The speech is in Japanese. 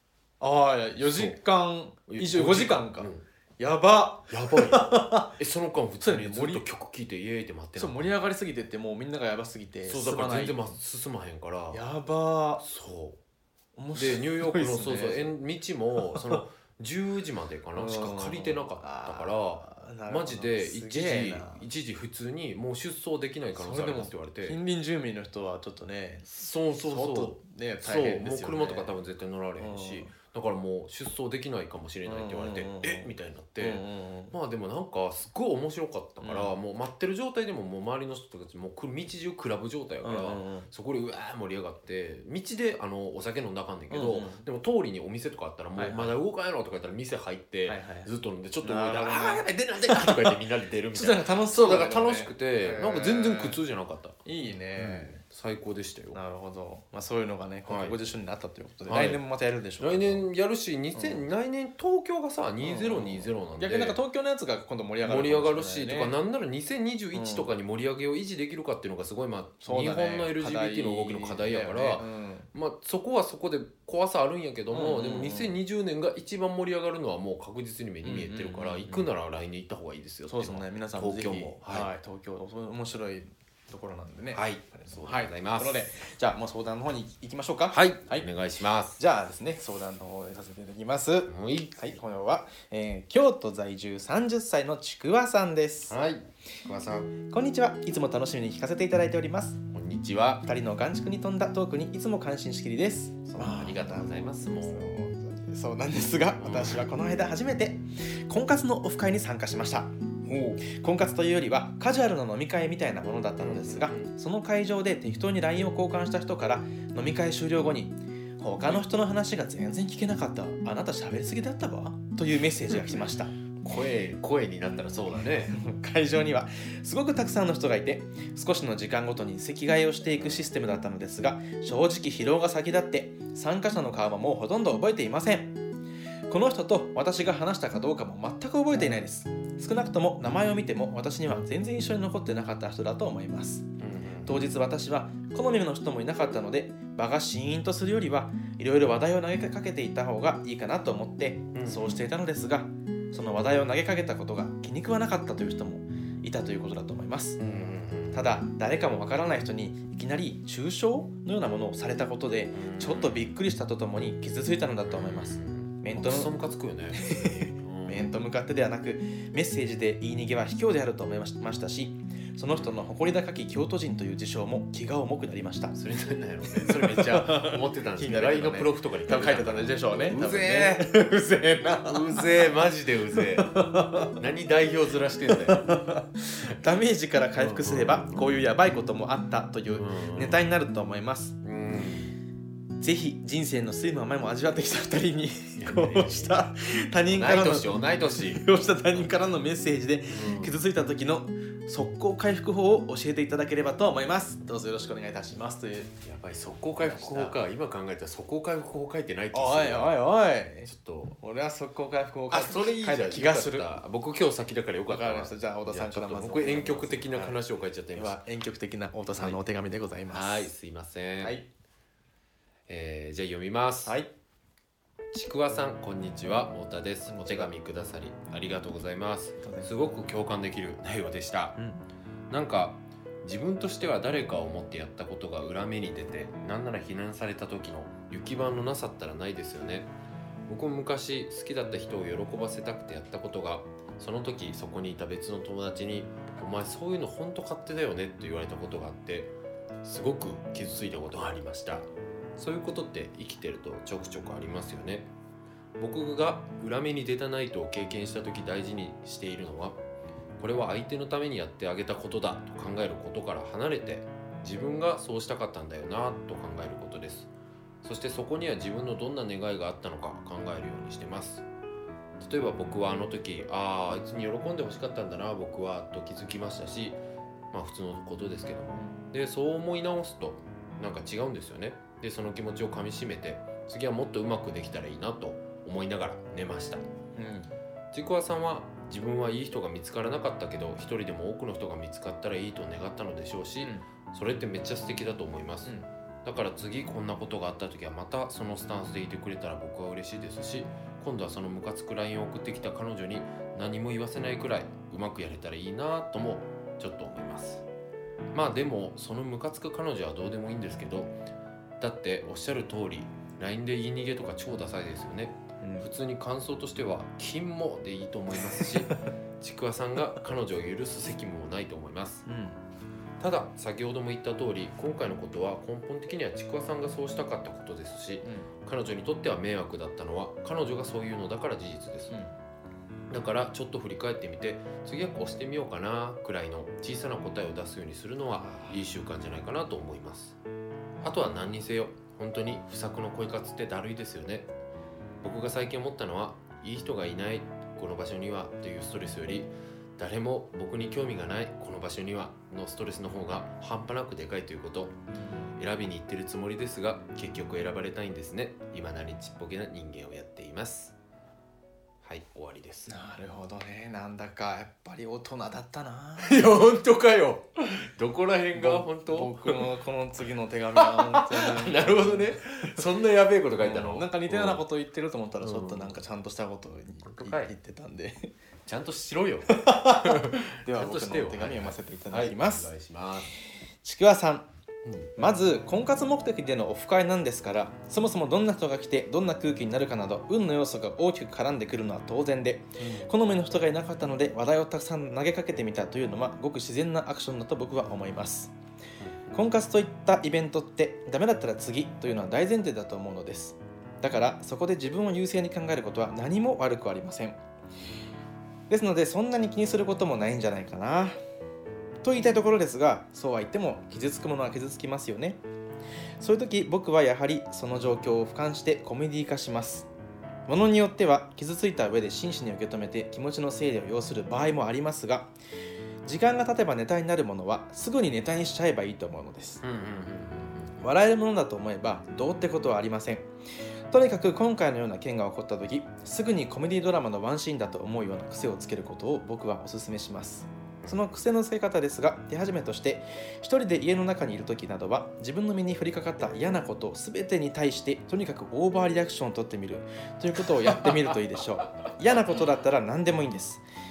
ああ4時間以上そう5時間か、うんいやばやばい えその間普通にずそうっやねと曲聴いてイエーイって待ってそう盛り上がりすぎててもうみんながやばすぎてそうだか進まらない全然ま進まへんからやばそ面うでニューヨークの白いっすそうねそうえん道もその10時までかなしか借りてなかったからあーなるほどマジです一げえ時な一時普通にもう出走できない可能性ありますって言われて近隣住民の人はちょっとねそうそうそううねそ大う変もでうすよね車とか多分絶対乗られへんしだからもう出走できないかもしれないって言われてうんうんうんえみたいになっうんうんてうんまあでもなんかすっごい面白かったからうもう待ってる状態でももう周りの人たちもう来る道中クラブ状態やかうんらうんうんそこでうわー盛り上がって道であのお酒飲んだらあかんねんけうどんうんでも通りにお店とかあったらもはいうはいまだ動かんやろとか言ったら店入ってはいはいずっと飲んでちょっと動いたらな「るほどねあーやばい出るな出るな」とか言ってみんなで出るみちょたっいとななんか楽しそ そううだから楽しくててへーなんか全然苦痛じゃなかった、いいねうん最高でしたよなるほどまあそういうのがね今は回い50周年になったということではい来年もまたやるんでしょうけ来ど年やるし2000、うん来年東京がさ2020なんで、逆になんか東京のやつが今度盛り上がる盛り上がるし、とかななんなら2021とかに盛り上げを維持できるかっていうのがすごい、まあ日本の LGBT の動きの課題やから、まあ、そこはそこで怖さあるんやけども、うんうんうんでも2020年が一番盛り上がるのはもう確実に目に見えてるから、うんうんうんうん行くなら来年行った方がいいですよってそいううですのはね皆さんもぜひ東京もははいい、東京面白いところなんでねはいそうはでいございますということでじゃあもう相談の方に行きましょうかはい、はいお願いしますじゃあですね相談の方でさせていただきますははいい今日は、えー京都在住30歳のちくわさんですはい桑さんこんにちはいつも楽しみに聞かせていただいておりますこんにちは二人の眼蓄に富んだトークにいつも感心しきりですありがとうございますもうそうなんですが私はこの間初めて婚活のオフ会に参加しました婚活というよりはカジュアルな飲み会みたいなものだったのですがその会場で適当に LINE を交換した人から飲み会終了後に「他の人の話が全然聞けなかったあなた喋りすぎだったわ」というメッセージが来ました声声になったらそうだ ね会場にはすごくたくさんの人がいて少しの時間ごとに席替えをしていくシステムだったのですが正直疲労が先立って参加者の顔はもうほとんど覚えていませんこの人と私が話したかどうかも全く覚えていないです少なくとも名前を見ても私には全然印象に残ってなかった人だと思います当日私は好みの人もいなかったので場がシーンとするよりはいろいろ話題を投げかけていった方がいいかなと思ってうんそうしていたのですがその話題を投げかけたことが気に食わなかったという人もいたということだと思いますうんうんただ誰かもわからない人にいきなり中傷のようなものをされたことでうんちょっとびっくりしたとともに傷ついたのだと思います面とクソムカつくよ ねうん面と向かってではなくメッセージで言い逃げは卑怯であると思いましたしその人の誇り高き京都人という事象も気が重くなりましたそれなんなんやろうね それめっちゃ思ってたんです気にけなどる LINE けどねのプロフとかに多分書いてたんでしょうね うぜえうぜえなうぜえマジでうぜ え何代表ずらしてんだよダメージから回復すればこういうやばいこともあったというネタになると思いますうんぜひ人生の睡魔前も味わってきた2人にいやこうした他人か同いらの年よ同い年こうした他人からのメッセージで傷ついた時の速攻回復法を教えていただければと思いますどうぞよろしくお願いいたしますというやばい速攻回復法か今考えたら速攻回復法書いてないっておいおいおいちょっと俺は速攻回復をあそれいいじゃん気がするよかった僕今日先だからよかわったわかりましたじゃあ太田さんからいやちまょずっと僕遠曲的なはい話を書いちゃってでまは遠曲的な太田さんのお手紙でございますすはいすいません、はいえーじゃあ読みます、はいちくわさんこんにちは太田ですお手紙くださりありがとうございますすごく共感できる内容でしたうんなんか自分としては誰かを思ってやったことが裏目に出てなんなら避難された時の行き場のなさったらないですよね僕も昔好きだった人を喜ばせたくてやったことがその時そこにいた別の友達に「お前そういうのほんと勝手だよね」と言われたことがあってすごく傷ついたことがありましたそういうことって生きてるとちょくちょくありますよね僕が裏目に出たナイトを経験した時大事にしているのはこれは相手のためにやってあげたことだと考えることから離れて自分がそうしたかったんだよなと考えることですそしてそこには自分のどんな願いがあったのか考えるようにしてます例えば僕はあの時あああいつに喜んでほしかったんだな僕はと気づきましたしまあ普通のことですけどもでそう思い直すとなんか違うんですよねでその気持ちをかみしめて次はもっとうまくできたらいいなと思いながら寝ましたうんちくわさんは自分はいい人が見つからなかったけど一人でも多くの人が見つかったらいいと願ったのでしょうし、それってめっちゃ素敵だと思います、うんだから次こんなことがあった時はまたそのスタンスでいてくれたら僕は嬉しいですし今度はそのムカつく LINE を送ってきた彼女に何も言わせないくらいうまくやれたらいいなともちょっと思いますまあでもそのムカつく彼女はどうでもいいんですけどだっておっしゃる通り LINE で言い逃げとか超ダサいですよね普通に感想としては「金も」でいいと思いますしちくわさんが彼女を許す責務もないと思いますうんただ先ほども言った通り今回のことは根本的にはちくわさんがそうしたかったことですし彼女にとっては迷惑だったのは彼女がそういうのだから事実ですだからちょっと振り返ってみて次はこうしてみようかなくらいの小さな答えを出すようにするのはいい習慣じゃないかなと思いますあとは何にせよ本当に不作の恋活ってだるいですよね僕が最近思ったのはいい人がいないこの場所にはというストレスより誰も僕に興味がないこの場所にはのストレスの方が半端なくでかいということ選びに行ってるつもりですが結局選ばれたいんですね今なりちっぽけな人間をやっていますはい終わりですなるほどねなんだかやっぱり大人だったないや本当かよどこら辺が本当僕のこの次の手紙は本当になるほどねそんなやべえこと書いたの、うんなんか似たようなと、こと言ってると思ったらうんちょっとなんかちゃんとしたことに本当かい言ってたんでちゃんとしろよではちゃん僕とのし手てよ紙を読ませていただきます、お願いします、ちくわさんまず婚活目的でのオフ会なんですからそもそもどんな人が来てどんな空気になるかなど運の要素が大きく絡んでくるのは当然で好みの人がいなかったので話題をたくさん投げかけてみたというのはごく自然なアクションだと僕は思います婚活といったイベントってダメだったら次というのは大前提だと思うのですだからそこで自分を優先に考えることは何も悪くありませんですのでそんなに気にすることもないんじゃないかなと言いたいところですがそうは言っても傷つくものは傷つきますよねそういう時僕はやはりその状況を俯瞰してコメディ化しますものによっては傷ついた上で真摯に受け止めて気持ちの整理を要する場合もありますが時間が経てばネタになるものはすぐにネタにしちゃえばいいと思うのですうんうんうん笑えるものだと思えばどうってことはありませんとにかく今回のような件が起こった時すぐにコメディドラマのワンシーンだと思うような癖をつけることを僕はお勧めしますその癖のつけ方ですが手始めとして一人で家の中にいる時などは自分の身に降りかかった嫌なこと全てに対してとにかくオーバーリアクションをとってみるということをやってみるといいでしょう嫌なことだったら何でもいいんです